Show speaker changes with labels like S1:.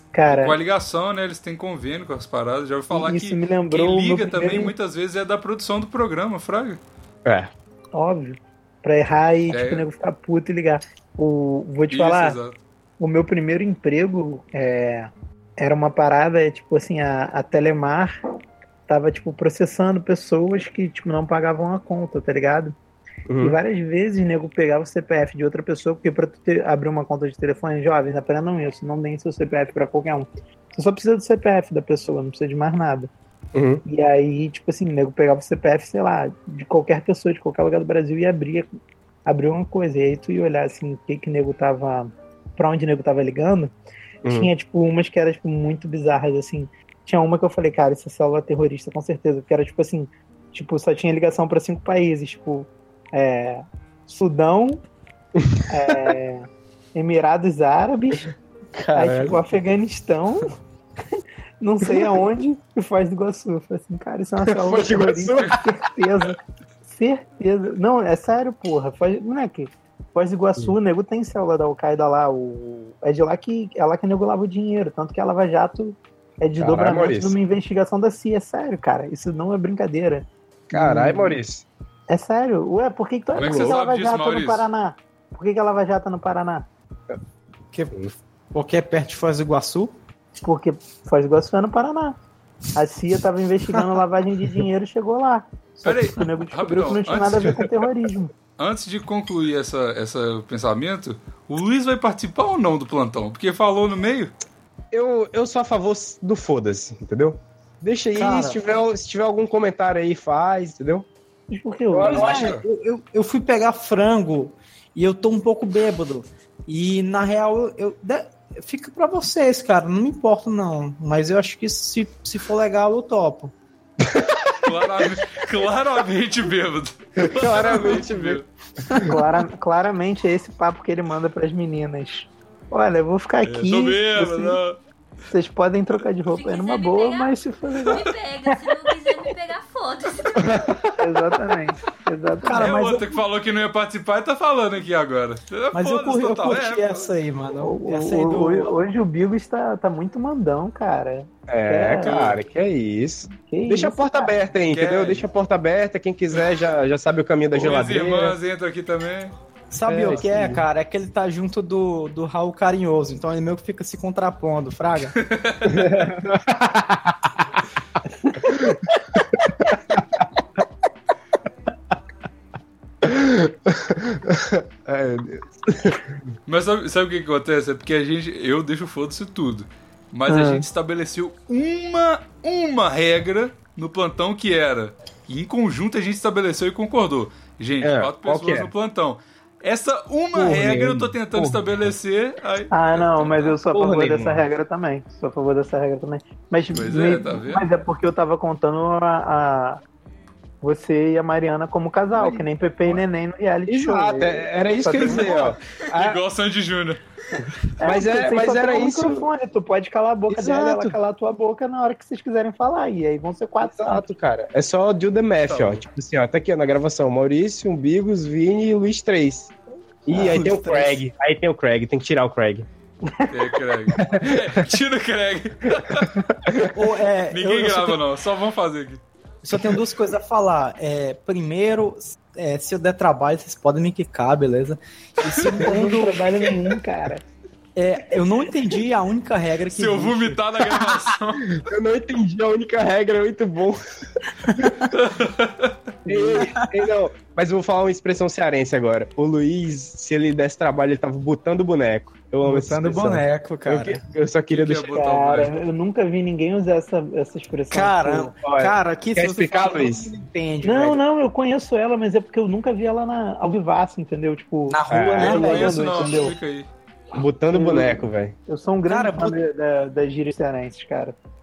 S1: Cara,
S2: com a ligação, né? Eles têm convênio com as paradas. Já ouvi falar
S1: É. isso
S2: que
S1: me lembrou. o
S2: quem
S1: meu
S2: liga também
S1: primeiro-
S2: muitas vezes é da produção do programa, Fraga.
S3: É.
S1: Óbvio. Pra errar e,
S2: É.
S1: tipo, o nego ficar puto e ligar. O, vou te
S2: Isso,
S1: falar,
S2: exato.
S1: o meu primeiro emprego é, era uma parada, é, tipo assim, a, a Telemar tava, tipo, processando pessoas que, tipo, não pagavam a conta, tá ligado?
S3: Uhum.
S1: E várias vezes o nego pegava o CPF de outra pessoa, porque pra tu ter- abrir uma conta de telefone, jovens, aprendam isso, não deem seu CPF pra qualquer um. Você só precisa do CPF da pessoa, não precisa de mais nada.
S3: Uhum.
S1: E aí, tipo assim, o nego pegava o CPF, sei lá, de qualquer pessoa, de qualquer lugar do Brasil e abria, abriu uma coisa. E aí tu ia olhar, assim, o que que o nego tava... Pra onde o nego tava ligando.
S3: Uhum.
S1: Tinha, tipo, umas que eram, tipo, muito bizarras, assim. Tinha uma que eu falei, cara, isso é célula terrorista, com certeza. Porque era, tipo assim, tipo, só tinha ligação pra cinco países, tipo... É, Sudão... é, Emirados Árabes... Aí, tipo, Afeganistão... Não sei aonde, e Foz do Iguaçu. Eu falei assim, cara, isso é uma célula
S3: Foz do Iguaçu?
S1: terrorista, certeza. Certeza. Não, é sério, porra. Foz, moleque, Foz do Iguaçu,
S2: Hum.
S1: o nego tem célula da Al-Qaeda lá. O, é de lá que é lá que o nego lava o dinheiro. Tanto que a Lava Jato é desdobramento de
S3: Maurício.
S1: uma investigação da CIA. É sério, cara. Isso não é brincadeira.
S3: Caralho, Maurício.
S1: É sério. Ué, por que, que tu
S2: Como é que você
S1: por a
S2: sabe
S1: Lava
S2: disso,
S1: Jato é no
S2: Maurício?
S1: Paraná? Por que, que a Lava Jato é no Paraná?
S4: Porque, porque é perto de Foz do Iguaçu.
S1: Porque Foz do Iguaçu é no Paraná. A CIA tava investigando lavagem de dinheiro e chegou lá. Só que
S2: Peraí,
S1: o nego descobriu que não tinha
S2: rapidão,
S1: nada a
S2: antes
S1: ver com terrorismo.
S2: Antes de concluir essa, essa pensamento, o Luiz vai participar ou não do plantão? Porque falou no meio.
S3: eu, eu sou a favor do foda-se, entendeu? Deixa aí,
S1: Cara.
S3: se, tiver, se tiver algum comentário aí, faz, entendeu?
S1: Mas por que o
S2: Olha,
S1: Ué,
S2: acho-
S4: Eu, eu, eu fui pegar frango e eu tô um pouco bêbado. E na real, eu. eu de- Fica pra vocês, cara. Não me importo, não. Mas eu acho que se, se for legal, eu topo.
S2: Claramente, claramente bêbado.
S3: Claramente bêbado.
S1: clara- claramente é esse papo que ele manda pras meninas. Olha, eu vou ficar aqui.
S2: Tô bêbado.
S1: vocês,
S2: não.
S1: vocês podem trocar de roupa aí numa boa, é mas se for legal.
S5: Me pega, se não quiser me foda-se.
S1: Exatamente. Exatamente.
S4: Cara,
S2: é
S4: mas
S2: outra que falou que não ia participar e tá falando aqui agora. É
S4: Mas eu,
S2: Foda-se
S4: cur- eu
S2: total.
S4: curti
S2: É,
S4: essa aí, mano.
S1: O-
S4: Essa aí do.
S1: o- o- Hoje o Bigos tá, tá muito mandão, cara.
S3: É,
S1: É.
S3: cara, que é isso.
S1: Que
S3: Deixa a
S1: isso,
S3: porta
S1: cara.
S3: aberta aí,
S2: Que
S3: entendeu?
S2: é.
S3: Deixa a porta aberta, quem quiser já, já sabe o caminho da
S2: Minhas
S3: geladeira.
S2: irmãs entram aqui também.
S4: Sabe
S3: É,
S4: o que é,
S3: sim.
S4: cara? É que ele tá junto do, do Raul Carinhoso, então ele meio que fica se contrapondo, Fraga.
S3: É,
S2: Mas sabe, sabe o que que acontece? É porque a gente. Eu deixo foda-se tudo. Mas
S4: Ah.
S2: a gente estabeleceu uma, uma regra no plantão que era. E em conjunto a gente estabeleceu e concordou. Gente,
S3: É,
S2: quatro
S3: qual
S2: pessoas
S3: que é?
S2: no plantão. Essa uma
S3: Porra
S2: regra eu
S3: nenhuma,
S2: tô tentando
S3: porra.
S2: estabelecer. Aí...
S1: Ah, não, mas eu sou a
S3: Porra
S1: favor
S3: nenhuma.
S1: dessa regra também. Sou a favor dessa regra também. Mas,
S2: Pois é, tá vendo?
S1: mas é porque eu tava contando a, a- você e a Mariana como casal, que nem Pepe e Neném no reality show.
S3: Exato, é- era isso que eu ia dizer, ó. Ah,
S2: Igual Sandy Júnior.
S3: Mas é-
S1: você tem
S3: mas
S1: só
S3: era
S1: pegar o
S3: isso-
S1: Microfone, tu pode calar a boca dela,
S3: Exato.
S1: ela calar a tua boca na hora que vocês quiserem falar. E aí vão ser quatro.
S3: Exato, cara. É só do the math, ó. Tipo assim, ó, tá aqui ó, na gravação. Maurício, Umbigos, Vini e Luiz 3. E aí tem o Craig. Aí tem o Craig, tem que tirar o Craig.
S2: É, Craig. É, tira o Craig.
S4: Ou, é, eu-
S2: Ninguém
S4: eu só
S2: grava, não. Só vamos fazer aqui.
S4: Só tenho duas coisas a falar. É, primeiro, é, se eu der trabalho, vocês podem me quicar, beleza? E
S1: Não
S4: segundo,
S1: tem trabalho nenhum, cara.
S4: é, eu não entendi a única regra que.
S2: Se eu
S4: existe.
S2: vomitar na gravação.
S3: Eu não entendi, a única regra é muito bom. ei, ei, não. Mas eu vou falar uma expressão cearense agora. O Luiz, se ele desse trabalho, ele tava botando boneco. Eu amo essa
S4: Botando
S3: expressão.
S4: boneco,
S3: Eu,
S4: cara.
S3: que- eu só queria
S2: Que é
S3: deixar.
S2: botar o
S1: Cara,
S2: boneco.
S1: eu nunca vi ninguém usar essa, essa expressão. tipo,
S4: Caramba,
S3: Olha,
S4: cara, que
S3: quer
S4: se você
S3: explicar,
S4: fala,
S3: Luiz?
S4: não entende,
S1: Não,
S4: velho.
S1: não, eu conheço ela, mas é porque eu nunca vi ela na, ao vivaço, entendeu? Tipo,
S4: Na rua,
S3: É,
S4: né,
S2: Eu não
S1: velho?
S2: conheço, não.
S1: Entendeu?
S2: Explica aí.
S3: Botando boneco, velho.
S1: eu sou um grande
S4: Cara,
S1: fã da- da- das gírias cearenses, cara.